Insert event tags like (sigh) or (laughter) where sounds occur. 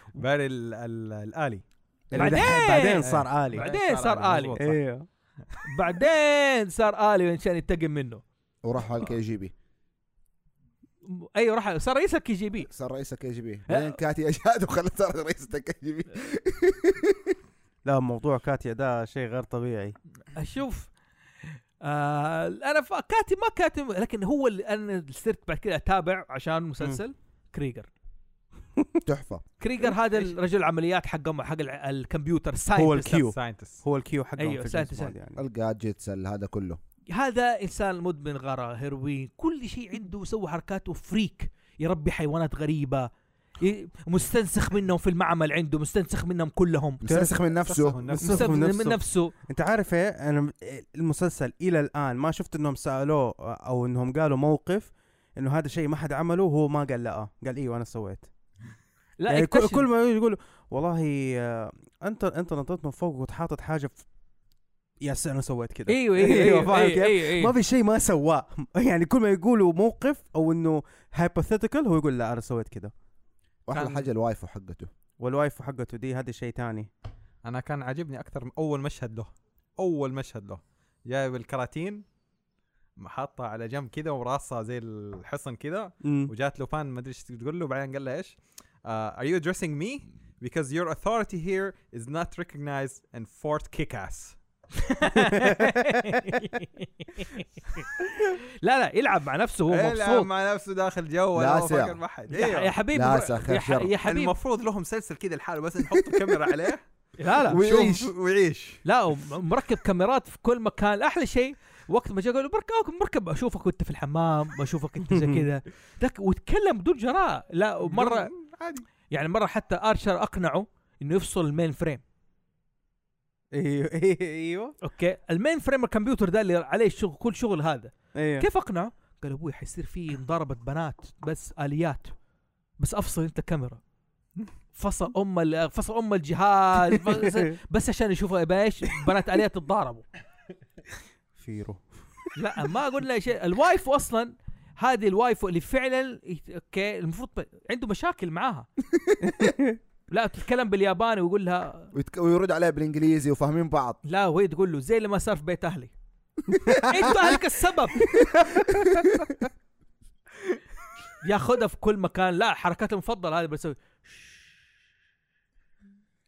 باري ال- ال- الالي بعدين- بعدين صار الي بعدين صار آلي. مظبوط، صح. ايوه بعدين صار الي عشان ينتقم منه وراح على الكي جي بي ايوه راح صار رئيس الكي جي بي صار رئيس الكي جي بي بعدين كاتي اجاد (laughs) وخلت صار رئيس الكي جي بي لا موضوع كاتيا ده شيء غير طبيعي اشوف آه انا ف- كاتب ما كاتب لكن هو اللي انا صرت بعد كده اتابع عشان مسلسل كريجر تحفه كريجر هذا الرجل عمليات حقه حق ال- الكمبيوتر هو ساينتست الكيو ساينتست هو الكيو حقهم أيوة، في سألت- الجيمز بوند سألت. يعني الجادجتس ال- هذا كله هذا انسان مدمن غرا هيروين كل شيء عنده سوى حركاته فريك يربي حيوانات غريبه ي- مستنسخ منهم في المعمل عنده مستنسخ منهم كلهم مستنسخ من نفسه نفسه نفسه. مستنسخ مستنسخ من من نفسه. نفسه انت عارف ايه انا المسلسل الى الان ما شفت انهم سالوه او انهم قالوا موقف انه هذا شيء ما حد عمله وهو ما قال لا قال ايوه انا سويت لا يعني كل اكتشف. كل ما يقول والله آه، انت انت نطيت من فوق وتحاطط حاجه في يا سي انا سويت كذا ايوه (laughs) ايوه ايوه أيوه، فاهم ايوه, كيف؟ أيوة, ما أيوة. في شيء ما سواه (laughs) يعني كل ما يقولوا موقف او انه هايبوثيتيكال هو يقول لا انا سويت كذا واحلى كان- حاجه الوايفو حقته والوايف حقته دي هذا شيء تاني انا كان عاجبني اكثر من اول مشهد له اول مشهد له جايب الكراتين حاطها على جنب كذا وراسها زي الحصن كذا (laughs) وجات له فان ما ادري ايش تقول له بعدين قال له ايش؟ Uh, are you addressing me? Because your authority here is not recognized and Fort kick ass. (laughs) لا لا يلعب مع نفسه هو إيه، لا، مبسوط مع نفسه داخل جو لا ولا هو سيا. فاكر ما حد يا ح- يا إيوه. حبيبي لا بر- سخر يا, ح- شر. يا حبيبي المفروض له مسلسل كده لحاله بس نحط الكاميرا عليه لا لا ويعيش. شوف ويعيش لا وم- مركب كاميرات في كل مكان احلى شيء وقت ما جاء قال له بركب مركب اشوفك وانت في الحمام بشوفك انت (laughs) زي كذا ذاك وتكلم بدون جراء لا (laughs) ومره عادي يعني مره حتى ارشر اقنعه انه يفصل المين فريم ايوه ايوه اوكي المين فريم الكمبيوتر ده اللي عليه الشغل كل شغل هذا (laughs) ايوه كيف اقنعه؟ قال ابوي حيصير في مضاربه بنات بس اليات بس افصل انت كاميرا فصل ام ال- فصل ام الجهاز بس- بس عشان يشوفوا يبقى ايش بنات اليات تتضاربوا فيرو لا ما قلنا شيء الوايفو اصلا هذه الوايفو اللي فعلا يت- اوكي المفروض ب... عنده مشاكل معاها لا تتكلم بالياباني ويقول لها ويتك... ويرد عليه بالانجليزي وفاهمين بعض لا وهي تقول له زي اللي ما صار في بيت (laughs) اهلي انت اهلك السبب ياخذها في كل مكان لا حركات المفضله هذه بسوي